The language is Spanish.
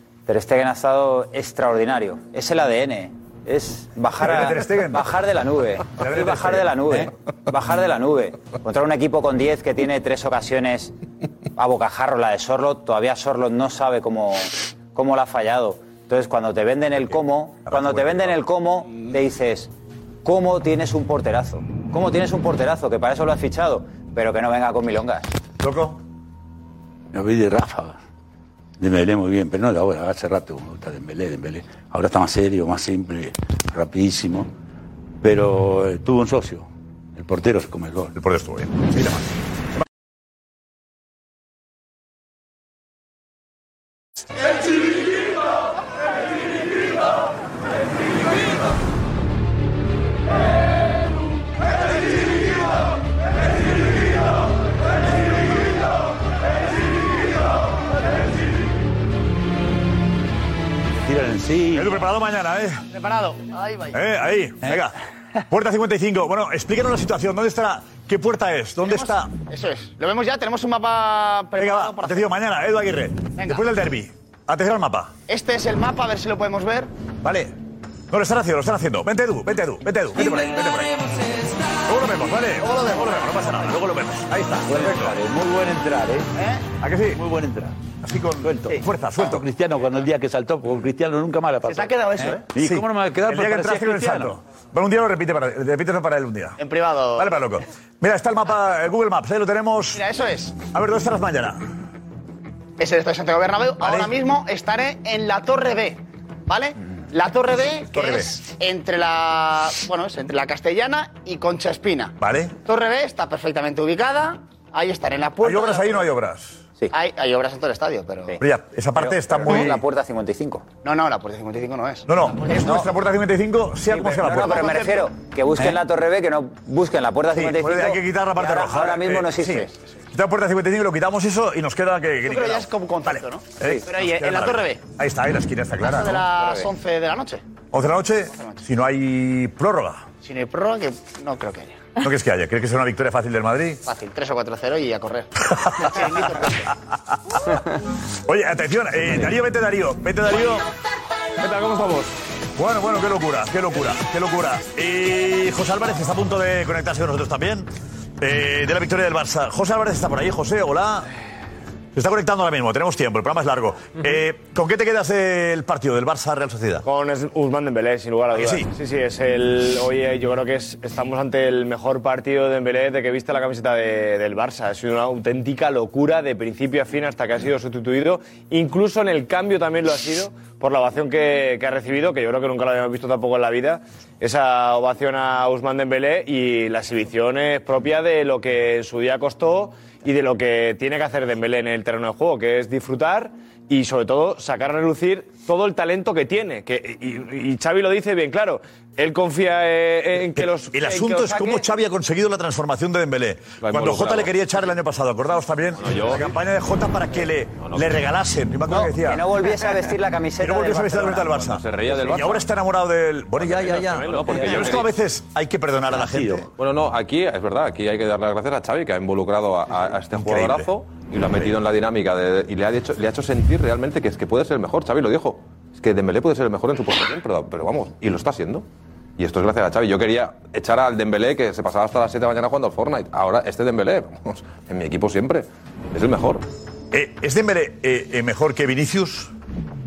Ter Stegen ha estado extraordinario. Es el ADN. Es bajar, ADN a- Ter Stegen. bajar de la nube. ADN Es bajar Ter de la Stegen. ¿eh? nube. Bajar de la nube. Contra un equipo con 10 que tiene tres ocasiones a bocajarro la de Sorlot. Todavía Sorlot no sabe cómo, cómo la ha fallado. Entonces, cuando te venden el cómo, cuando te venden el cómo, Mm. te dices, ¿cómo tienes un porterazo? ¿Cómo tienes un porterazo? Que para eso lo has fichado, pero que no venga con milongas. loco. Me voy de ráfagas. Dembélé muy bien, pero no de ahora, hace rato está Dembélé, Dembélé. Ahora está más serio, más simple, rapidísimo. Pero eh, tuvo un socio, el portero se come el gol. El portero estuvo bien. Mira más. Tiran en sí. Edu, preparado mañana, ¿eh? Preparado. Ahí va. Eh, ahí, venga. Puerta 55. Bueno, explícanos la situación. ¿Dónde está? ¿Qué puerta es? ¿Dónde está? Eso es. Lo vemos ya, tenemos un mapa Venga, preparado va. para Atención, mañana, Edu Aguirre. Después del derby. Atención al mapa. Este es el mapa, a ver si lo podemos ver. ¿Vale? No, lo están haciendo, lo están haciendo. Vente, Edu, vente, Edu, vente, Edu. Vente por ahí, vente por ahí. Luego lo vemos, ¿vale? Luego lo vemos, luego lo vemos, no pasa nada. Luego lo vemos. Ahí está. Buen Perfecto. entrar, eh, muy buen entrar, ¿eh? ¿A que sí? Muy buen entrar. Así con Suelto. fuerza, suelto. Con Cristiano, con el día que saltó, con Cristiano nunca más la pasó. Se te ha quedado eso, ¿eh? ¿Y Sí. cómo no me va a quedar? El día que Porque entraste parecía con el Cristiano. salto. Bueno, un día lo repite para, repítelo para él un día. En privado. Vale, para loco. Mira, está el mapa, eh, Google Maps, ahí lo tenemos. Mira, eso es. A ver, ¿dónde estarás mañana? Es el Estadio Santiago Bernabéu. Vale. Ahora mismo estaré en la Torre B, ¿vale? La Torre B, que Torre B. es entre la, bueno, es entre la Castellana y Concha Espina. Vale. Torre B está perfectamente ubicada. Ahí estaré en la puerta. ¿Hay obras de la- ahí o no hay obras? Sí. Hay, hay obras en todo el estadio, pero Pero ya, esa parte Pero- está pero muy... no es la puerta 55. no, no, la puerta 55 no es. No, no, es No. nuestra puerta 55, sea como sea No, la no, pero puerta. me refiero que busquen la Torre B, que no busquen la puerta Sí, 55. pues hay que quitar la parte y ahora, roja. Ahora eh, mismo no eh, sí. existe. Quita puerta 55, lo quitamos eso y nos queda que... que ni Yo creo que ya quedado. es como concepto, ¿no? Eh, Pero ahí, nos queda en la Torre B. maravilla. Ahí está, ahí la esquina está clara, Eso de ¿no? las 11 de la noche. 11 de la noche, si no hay prórroga. Si no hay prórroga, que no creo que haya. No crees que haya, ¿crees que será una victoria fácil del Madrid? Fácil, 3 o 4-0 y a correr. Chiringuito, corre. Oye, atención, eh, Darío, vete Darío, vete Darío. ¿Qué tal? ¿Cómo estamos? Bueno, bueno, qué locura, qué locura, qué locura. Y José Álvarez está a punto de conectarse con nosotros también. eh, de la victoria del Barça. José Álvarez está por ahí, José, hola. Se está conectando ahora mismo, tenemos tiempo, el programa es largo. Eh, ¿Con qué te quedas del partido del Barça Real Sociedad? Con Es- Ousmane Dembélé, sin lugar a ¿A que dudas. sí? sí, es el. Oye, yo creo que es- estamos ante el mejor partido de Dembélé de que viste la camiseta de- del Barça. Ha sido una auténtica locura de principio a fin hasta que ha sido sustituido. Incluso en el cambio también lo ha sido por la ovación que, que ha recibido, que yo creo que nunca la habíamos visto tampoco en la vida. Esa ovación a Ousmane Dembélé y la exhibición es propia de lo que en su día costó y de lo que tiene que hacer Dembélé en el terreno de juego, que es disfrutar y sobre todo sacar a relucir todo el talento que tiene. Que, y, y Xavi lo dice bien claro. Él confía eh, en que los. El asunto es cómo Xavi ha conseguido la transformación de Dembélé. Cuando Jota involucrado. le quería echar el año pasado, acordaos también, la campaña de Jota para que le, le regalasen. Yo me acuerdo que, decía, que no volviese a vestir la camiseta Que no volviese del a vestir la camiseta del Barcelona. Barça. Cuando se reía del Y Barça. ahora está enamorado del... Bueno, ya, ya, ya. No, Ah, porque yo Pero esto a creí- veces hay que perdonar a la gente. Bueno, no, aquí es verdad, aquí hay que dar las gracias a Xavi que ha involucrado a- a, a este jugadorazo y lo ha metido en la dinámica de- y le ha, hecho, le ha hecho sentir realmente que es que puede ser el mejor. Xavi lo dijo, es que Dembélé puede ser el mejor en su posición, pero, pero vamos, y lo está haciendo. Y esto es gracias a Xavi. Yo quería echar al Dembélé que se pasaba hasta las 7 de la mañana jugando al Fortnite. Ahora este Dembélé, vamos, en mi equipo siempre, es el mejor. Eh, ¿Es Dembélé eh, mejor que Vinicius?